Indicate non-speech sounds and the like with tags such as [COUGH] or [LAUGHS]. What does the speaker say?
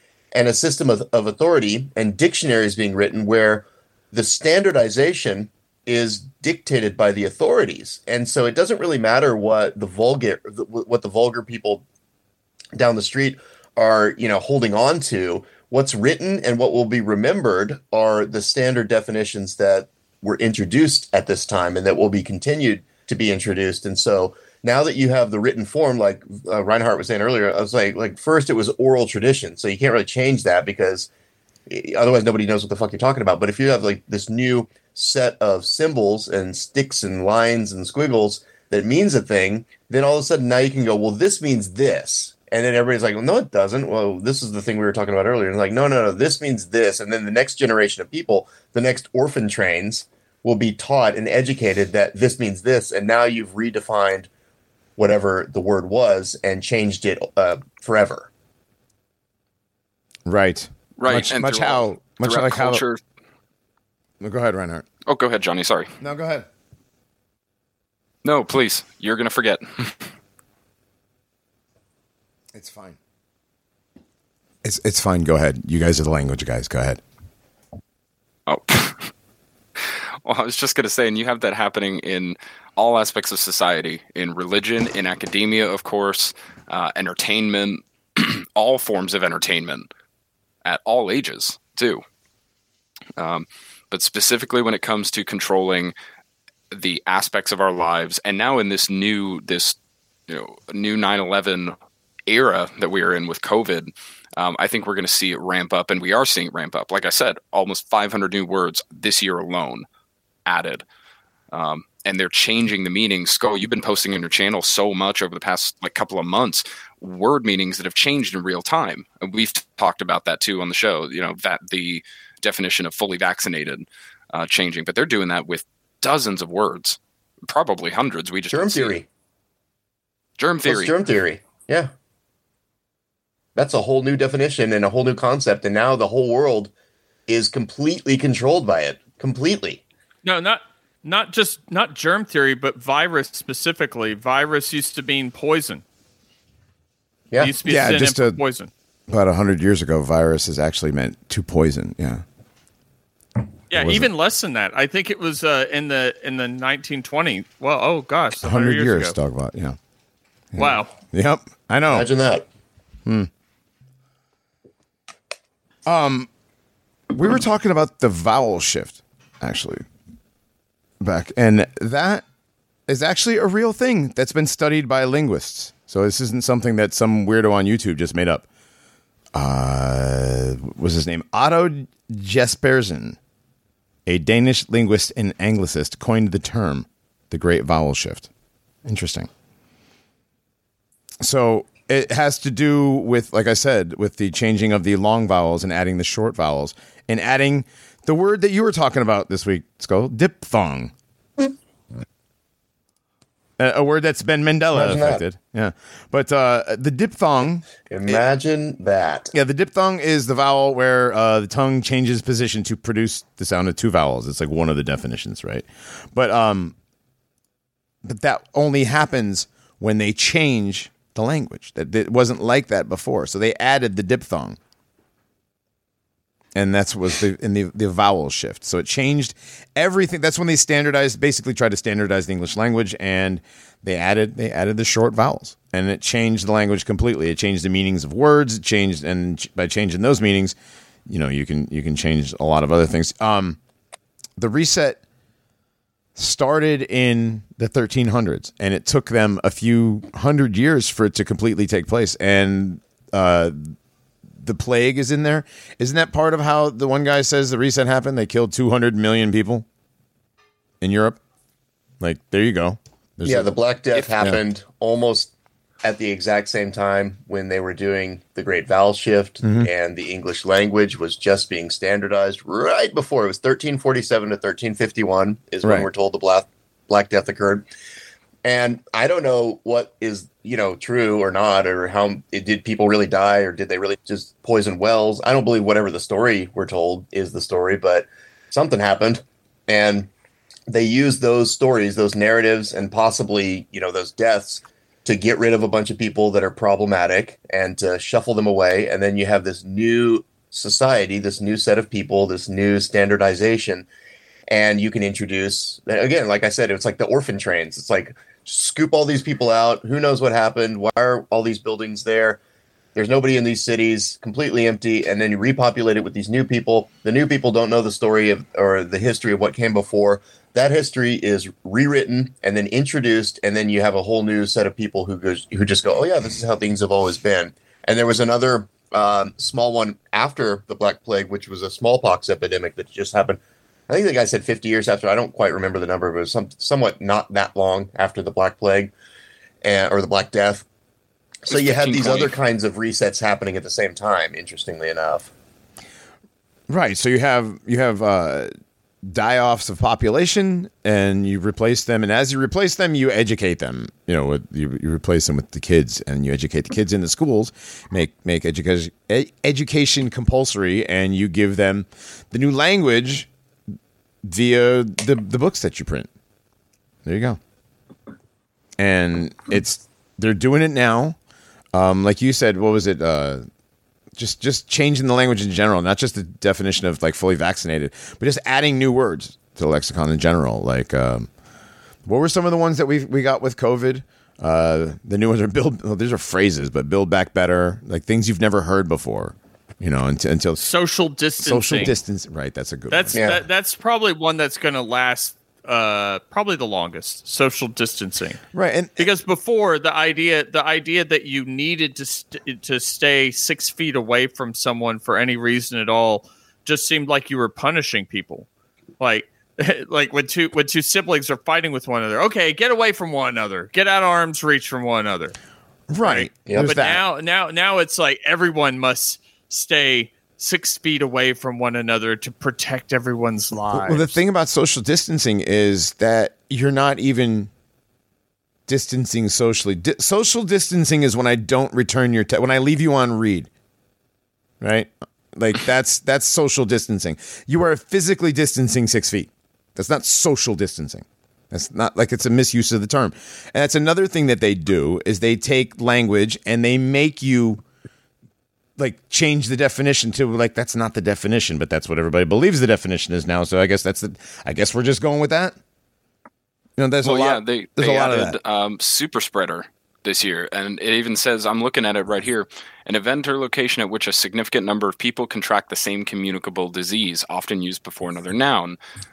and a system of, of authority and dictionaries being written where the standardization is dictated by the authorities. And so it doesn't really matter what the vulgar what the vulgar people down the street are you know holding on to what's written and what will be remembered are the standard definitions that were introduced at this time and that will be continued to be introduced. And so now that you have the written form like uh, reinhardt was saying earlier i was like like first it was oral tradition. So you can't really change that because eh, otherwise nobody knows what the fuck you're talking about. But if you have like this new set of symbols and sticks and lines and squiggles that means a thing then all of a sudden now you can go well this means this and then everybody's like, well, no, it doesn't. Well, this is the thing we were talking about earlier. And like, no, no, no, this means this. And then the next generation of people, the next orphan trains, will be taught and educated that this means this. And now you've redefined whatever the word was and changed it uh, forever. Right. right Much, and much how much throughout like how. culture No, go ahead, Reinhardt. oh go ahead johnny sorry No, go ahead. no please you're gonna forget [LAUGHS] It's fine. It's it's fine. Go ahead. You guys are the language guys. Go ahead. Oh, [LAUGHS] well, I was just going to say, and you have that happening in all aspects of society, in religion, in academia, of course, uh, entertainment, [CLEARS THROAT] all forms of entertainment at all ages, too. Um, but specifically when it comes to controlling the aspects of our lives, and now in this new this you know new 9/11 era that we are in with COVID, um, I think we're going to see it ramp up, and we are seeing it ramp up. Like I said, almost 500 new words this year alone added, um, and they're changing the meaning. Skull, you've been posting on your channel so much over the past like couple of months, word meanings that have changed in real time, and we've talked about that too on the show. You know that the definition of fully vaccinated uh, changing, but they're doing that with dozens of words, probably hundreds. We just Germ don't see it. theory. Germ theory. germ theory. Yeah. That's a whole new definition and a whole new concept. And now the whole world is completely controlled by it. Completely. No, not not just not germ theory, but virus specifically. Virus used to mean poison. Yeah. It used to be Yeah, just a- poison. About a hundred years ago, virus is actually meant to poison. Yeah. Yeah, was even less than that. I think it was uh, in the in the 1920. Well, oh gosh, A 100 years, years, ago. Dogbot. Yeah. Wow. Yep. I know. Imagine that. We were talking about the vowel shift actually back and that is actually a real thing that's been studied by linguists. So this isn't something that some weirdo on youtube just made up. Uh was his name? Otto jespersen a danish linguist and anglicist coined the term the great vowel shift. Interesting. So it has to do with, like I said, with the changing of the long vowels and adding the short vowels and adding the word that you were talking about this week, Skull, diphthong. a, word that's been Mandela Imagine that. affected. Yeah, but uh, the diphthong. Imagine that. Yeah, the diphthong is the vowel where uh, the tongue changes position to produce the sound of two vowels. It's like one of the definitions, right? But um, but that only happens when they change the language. That it wasn't like that before, so they added the diphthong, and that's was the in the the vowel shift. So it changed everything. That's when they standardized, basically tried to standardize the English language, and they added they added the short vowels, and it changed the language completely. It changed the meanings of words. It changed, and by changing those meanings, you know, you can you can change a lot of other things. Um, the reset started in the 1300s and it took them a few hundred years for it to completely take place. And uh, the plague is in there. Isn't that part of how the one guy says the reset happened? They killed 200 million people in europe? Like there you go. There's yeah, a- the Black Death happened almost at the exact same time when they were doing the Great Vowel Shift, Mm-hmm. and the English language was just being standardized right before it was 1347 to 1351 is Right. when we're told the Black Black Death occurred. And I don't know what is you know true or not, or how did people really die, or did they really just poison wells? I don't believe whatever the story we're told is the story, but something happened, and they use those stories, those narratives, and possibly you know those deaths to get rid of a bunch of people that are problematic and to shuffle them away, and then you have this new society, this new set of people, this new standardization, and you can introduce again, like I said, it's like the orphan trains. It's like scoop all these people out. Who knows what happened? Why are all these buildings there? There's nobody in these cities, completely empty, and then you repopulate it with these new people. The new people don't know the story of or the history of what came before. That history is rewritten and then introduced, and then you have a whole new set of people who goes who just go, "Oh yeah, this is how things have always been." And there was another um, small one after the Black Plague, which was a smallpox epidemic that just happened. I think the guy said 50 years after. I don't quite remember the number, but it was some, somewhat not that long after the Black Plague and, or the Black Death. So you had these other kinds of resets happening at the same time. Interestingly enough, Right. So you have you have uh, die-offs of population, and you replace them. And as you replace them, you educate them. You know, you, you replace them with the kids, and you educate the kids in the schools. Make make education education compulsory, and you give them the new language via the the books that you print. There you go. And it's they're doing it now. Um, like you said, what was it? Uh, just just changing the language in general, not just the definition of like fully vaccinated, but just adding new words to the lexicon in general. Like, um, what were some of the ones that we we got with COVID? Uh, the new ones are build. Well, these are phrases, but build back better, like things you've never heard before. You know, until, until Social distancing. social distance. Right, that's a good. That's one. Yeah. that, that's probably one that's going to last uh probably the longest. Social distancing. right, and Because before the idea the idea that you needed to st- to stay 6 feet away from someone for any reason at all just seemed like you were punishing people. Like [LAUGHS] like when two when two siblings are fighting with one another. Okay, get away from one another. Get out of arms reach from one another. right. Yeah, but that. now now now it's like everyone must stay six feet away from one another to protect everyone's lives. Well, the thing about social distancing is that you're not even distancing socially. Di- social distancing is when I don't return your te- when I leave you on read. Right? Like that's that's social distancing. You are physically distancing six feet. That's not social distancing. That's not like it's a misuse of the term. And that's another thing that they do is they take language and they make you like change the definition to like that's not the definition, but that's what everybody believes the definition is now. So I guess that's the I guess we're just going with that. You know, there's well, a lot. yeah, they there's they a lot of added that. um, super spreader this year, and it even says I'm looking at it right here: an event or location at which a significant number of people contract the same communicable disease, often used before another noun.